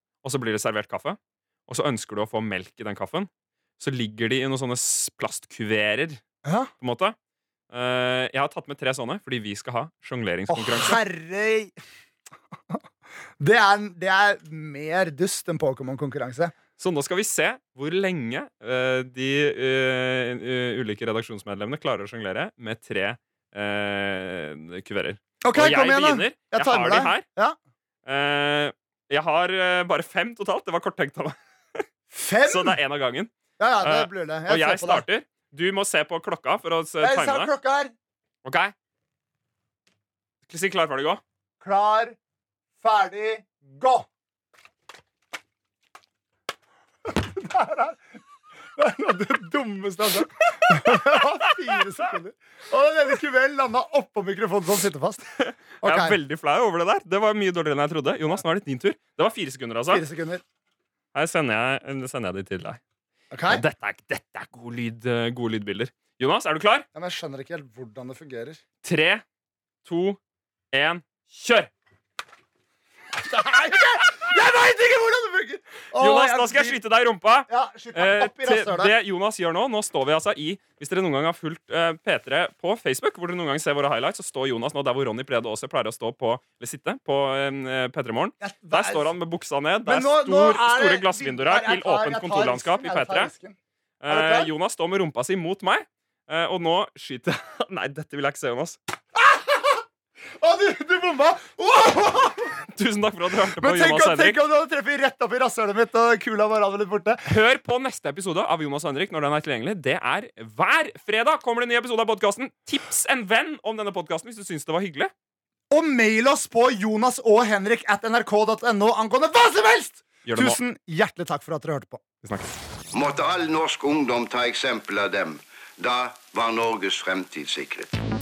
og så blir det servert kaffe, og så ønsker du å få melk i den kaffen, så ligger de i noen sånne s- plastkuverer, Ja. på en måte. Eh, jeg har tatt med tre sånne fordi vi skal ha Å, sjongleringskonkurranse. herre det er, det er mer dust enn Pokémon-konkurranse. Så nå skal vi se hvor lenge eh, de eh, eh, ulike redaksjonsmedlemmene klarer å sjonglere med tre eh, kuverer. OK, Og jeg kom igjen, da! begynner. Jeg, tar med har de deg. her. Ja. Eh, jeg har eh, bare fem totalt. Det var korttenkt av meg. Fem! Så det er én av gangen. Ja, ja, det Eh, blir det. Og jeg ser på deg. starter. Du må se på klokka for å se Jeg time ser deg. klokka her. Ok? Si klar, ferdig, gå. Klar, ferdig, gå! Det her er det er noe av det dummeste jeg har sagt. Det var fire sekunder. Og den ene kuvelen landa oppå mikrofonen, så den sitter fast. OK. Jeg er veldig flau over det der. Det var mye dårligere enn jeg trodde. Jonas, nå er det din tur. Det var fire sekunder, altså. Fire sekunder. Her sender jeg, sender jeg de til deg. OK? Og Dette er, dette er god lyd, eh, gode lydbilder. Jonas, er du klar? Ja, men jeg skjønner ikke helt hvordan det fungerer. Tre, to, én, kjør! Jeg veit ikke hvordan det funker! Åh, Jonas, jeg da skal jeg blir- skyte deg i rumpa. Ja, skyt meg Eh, opp i til rasshølet. det Jonas gjør nå, nå står vi altså i Hvis dere noen gang har fulgt eh, P3 på Facebook, hvor dere noen gang ser våre highlights, så står Jonas nå der hvor Ronny Brede også pleier å stå på, eller sitte på eh, P3 Morgen. Jeg- Der står han med buksa ned. Det Men er nå- nå stor, er store det- glassvinduer Nei, her jeg til tar- jeg åpent tar kontorlandskap risken, i jeg tar P3. risken. du Eh, klar? Jonas står med rumpa si mot meg, eh, og nå skyter jeg Nei, dette vil jeg ikke se, Jonas. Å, du, du bomma! Wow! Tusen takk for at du hørte på Men tenk om, Jonas og Henrik. tenk om du hadde treffet rett opp i rasshølet mitt, og kula var av og litt borte. Hør på neste episode av Jonas og Henrik når den er tilgjengelig. Det er hver fredag kommer det en ny episode av podkasten. Tips en venn om denne podkasten hvis du syns det var hyggelig. Og mail oss på jonas og henrik at nrk.no angående hva som helst! Gjør det nå. Tusen hjertelig takk for at dere hørte på. Vi snakkes. Måtte all norsk ungdom ta eksempel av dem. Da var Norges fremtid sikret.